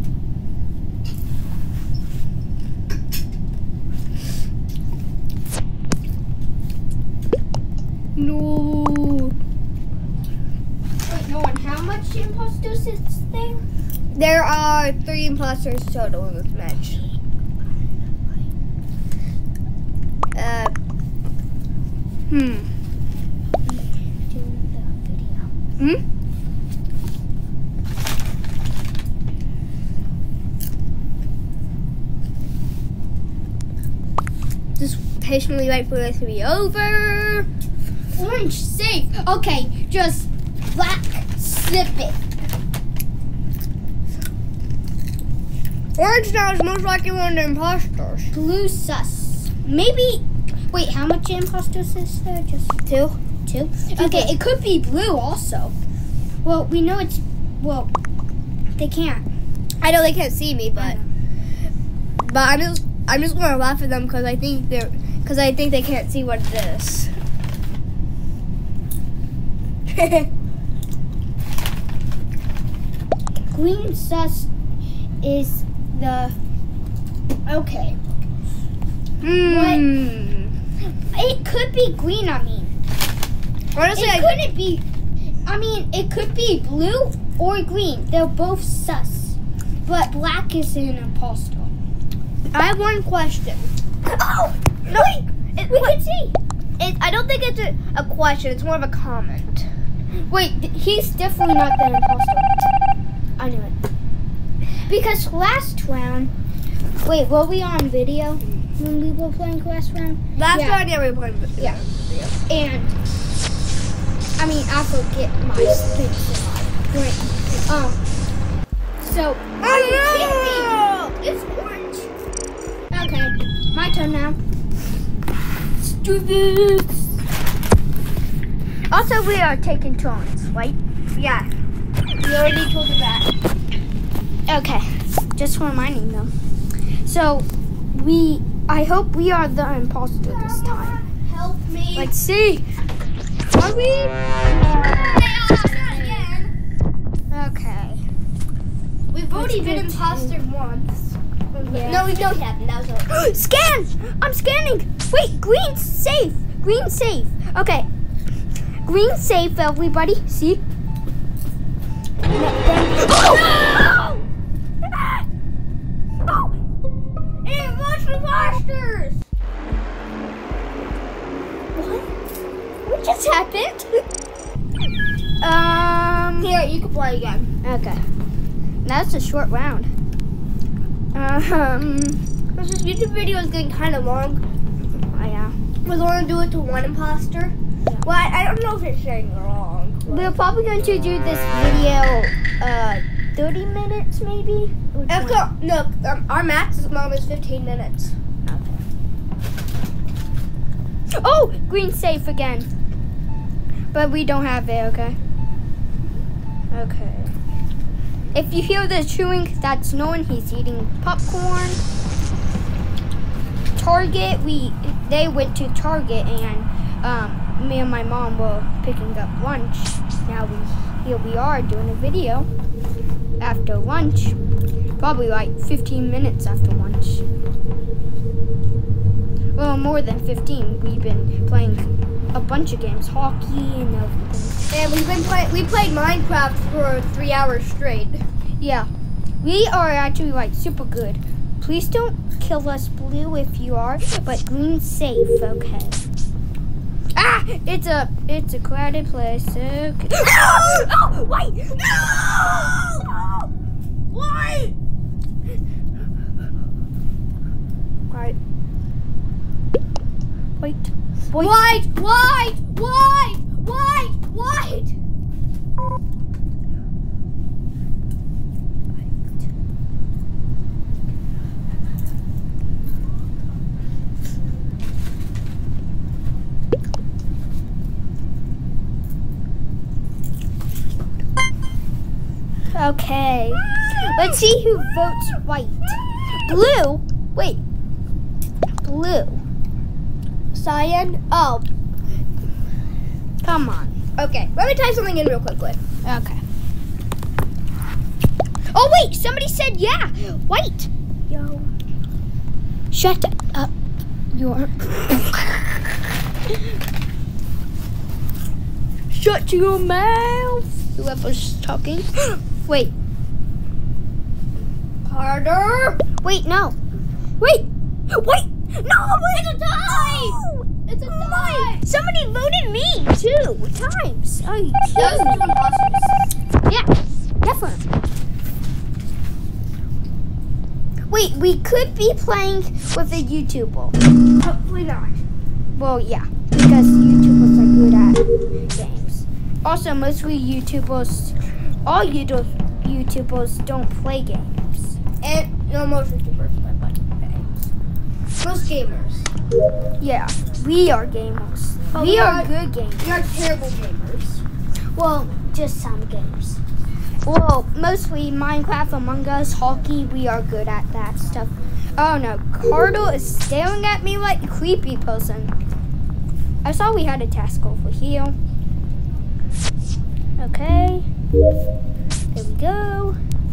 No. Wait, no one. How much imposters is there? There are three imposters total in this match. Uh, hmm. Doing the video. Hmm? Just patiently wait for this to be over. Orange safe. Okay, just black slip it. Orange now is most likely one of the imposters. Blue sus. Maybe. Wait, how much imposters is there? Just Two. Two. Okay, it could be blue also. Well, we know it's. Well, they can't. I know they can't see me, but but I'm just I'm just gonna laugh at them because I think they're because I think they can't see what it is. Green sus is the. Okay. Hmm. It could be green. I mean, Honestly, it I, couldn't be. I mean, it could be blue or green. They're both sus, but black is an imposter. I have one question. Oh no! It, We what- can see. it, I don't think it's a, a question. It's more of a comment. Wait, he's definitely not the imposter. I knew it. Because last round, wait, were we on video when we were playing last round? Last Yeah. round, yeah, we were playing. video. Yeah. And I mean, I forget my things. Great. Um. So. Are you kidding me? It's orange. Okay, my turn now. Let's do this. Also, we are taking turns, right? Yeah. We already told you that. Okay, just reminding them. So, we. I hope we are the imposter this time. Help me. Let's see. Are we? Okay. We've already Let's been imposter once. Yeah. No, we don't have. That was all. Scan! I'm scanning! Wait, green safe! Green safe. Okay. Green safe, everybody. See? Oh! What just happened? um. Here, you can play again. Okay. That's a short round. Um. Because this YouTube video is getting kind of long. Oh, yeah. We're going to do it to one imposter. Yeah. Well, I, I don't know if it's saying long. We're probably going to do this video, uh, 30 minutes maybe? Or Let's 20? go. No, um, our max moment is 15 minutes. Okay. Oh, green safe again. But we don't have it, okay? Okay. If you hear the chewing, that's Nolan. He's eating popcorn. Target, we they went to Target and um, me and my mom were picking up lunch. Now we here we are doing a video after lunch. Probably like 15 minutes after lunch. Well, more than 15. We've been playing bunch of games, hockey and everything. And we've been playing. We played Minecraft for three hours straight. Yeah, we are actually like super good. Please don't kill us, blue, if you are, but green's safe. Okay. Ah, it's a it's a crowded place. Okay. No! oh, wait! No! Why? Right. Wait. Boy. Wide, wide, wide, wide, wide. Okay. Let's see who votes white. Blue? Wait. Blue. Cyan. Oh, Come on. okay. Let me type something in real quickly. Okay. Oh wait, somebody said yeah. White. Yo. Shut up. Your. Shut your mouth. Whoever's talking. wait. Carter. Wait. No. Wait. Wait. No. It's a tie. It's a tie. Somebody voted me two times. Oh, you kidding me? Yeah, definitely. Wait, we could be playing with a YouTuber. Hopefully not. Well, yeah, because YouTubers are good at games. Also, mostly YouTubers, all YouTube YouTubers don't play games. And no, most YouTubers play but games. Most gamers. Yeah, we are gamers. But we we are are- good gamers. We are terrible gamers. Well, just some games. Well, mostly Minecraft, Among Us, hockey. We are good at that stuff. Oh no, Cardle is staring at me like a creepy person. I saw we had a task over here. Okay. There we go.